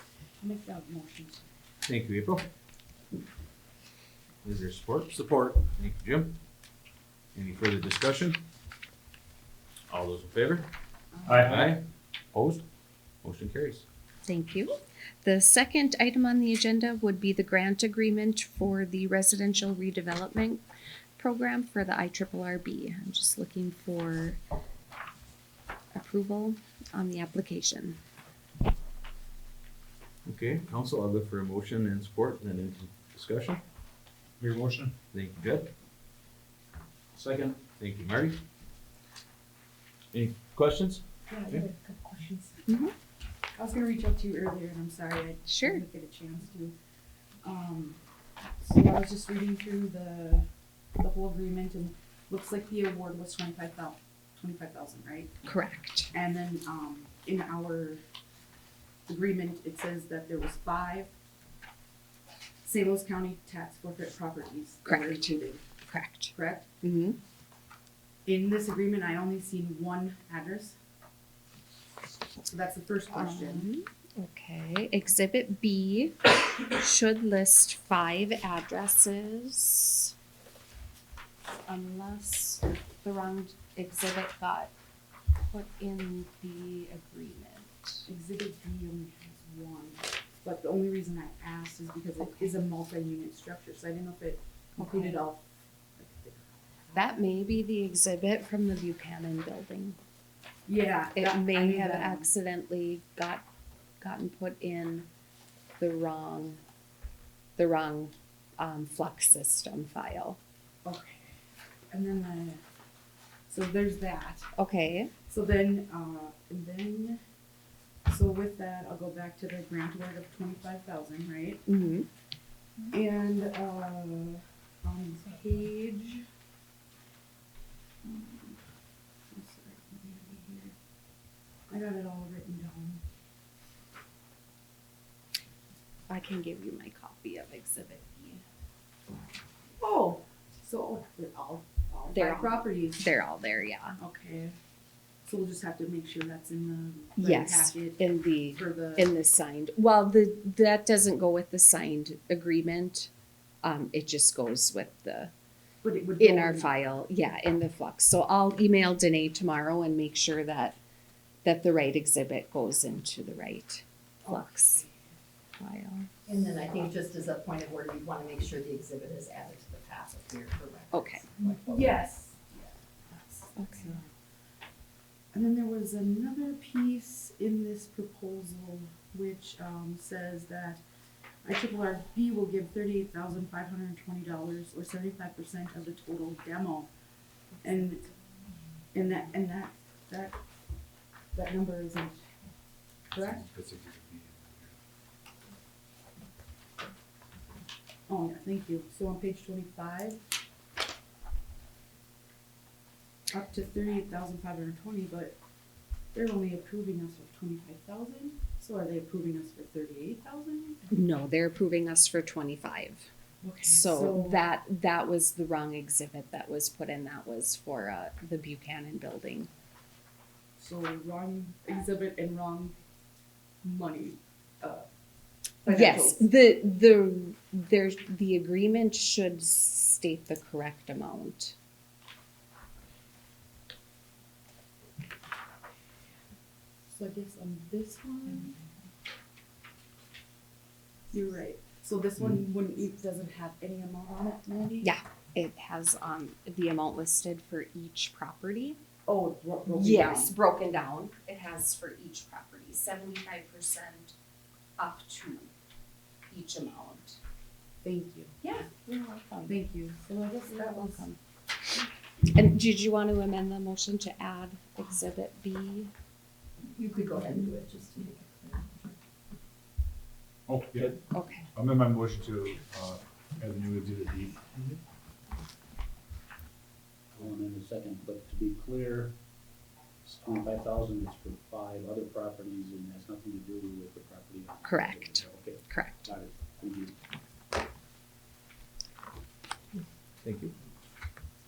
Make that motion. Thank you, April. Is there support? Support. Thank you, Jim. Any further discussion? All those in favor? Aye. Opposed? Motion carries. Thank you. The second item on the agenda would be the grant agreement for the residential redevelopment program for the IRRRB. I'm just looking for approval on the application. Okay, council, I'll look for a motion and support, and then into discussion. Your motion? Thank you, Jed. Second. Thank you, Marty. Any questions? Yeah, I have a couple questions. Mhm. I was gonna reach out to you earlier, and I'm sorry, I Sure. didn't get a chance to. Um, so I was just reading through the, the whole agreement, and looks like the award was twenty-five thou- twenty-five thousand, right? Correct. And then, um, in our agreement, it says that there was five St. Louis County tax forfeit properties that were Correct. included, Correct. correct? hmm In this agreement, I only seen one address. So that's the first question. Um, Okay, exhibit B should list five addresses. Unless the wrong exhibit got put in the agreement. Exhibit B only has one, but the only reason I asked is because it is a multi-unit structure, so I didn't know if it included Okay. all. That may be the exhibit from the Buchanan building. Yeah. It that- I may knew have that one. accidentally got, gotten put in the wrong, the wrong, um, flux system file. Okay. And then, uh, so there's that. Okay, So then, uh, and then, so with that, I'll go back to the grant award of twenty-five thousand, right? mhm, And uh, on page. um, I'm sorry, I got it all written down. I can give you my copy of exhibit B. Oh, so they're all, all They're five all- properties. They're all there, yeah. Okay. So we'll just have to make sure that's in the right Yes, packet in the, for the. in the signed, well, the, that doesn't go with the signed agreement. Um, it just goes with the, But it would. in go our file, yeah, in the flux. So I'll email Danae tomorrow and make sure that, that the right exhibit goes into the right flux file. And then I think just as a point of order, you want to make sure the exhibit is added to the path if you're correct. Okay. Yes. Okay. And then there was another piece in this proposal which um, says that IRRB will give thirty-eight thousand five hundred and twenty dollars or seventy-five percent of the total demo. And, and that, and that, that, that number isn't correct? Oh, yeah, thank you. So on page twenty-five. Up to thirty-eight thousand five hundred and twenty, but they're only approving us for twenty-five thousand, so are they approving us for thirty-eight thousand? No, they're approving us for twenty-five. So that, that was the wrong exhibit that was put in. That was for, uh, the Buchanan building. So wrong exhibit and wrong money, uh. Yes, financials. the, the, there's, the agreement should state the correct amount. So I guess on this one. You're right. So this one wouldn't, it doesn't have any amount on it, Mandy? Yeah. It has, um, the amount listed for each property. Oh, it bro- broken Yes, down. broken down. It has for each property, seventy-five percent up to each amount. Thank you. Yeah, you're welcome. Thank you. So I guess that was. And did you want to amend the motion to add exhibit B? You could go ahead and do it, just to make it clear. Oh, yeah, Okay, I'm in my motion to, uh, have the new exhibit D. Going in a second, but to be clear, it's twenty-five thousand is for five other properties and has nothing to do with the property. on- Correct. Okay, correct. got it, thank you. Thank you.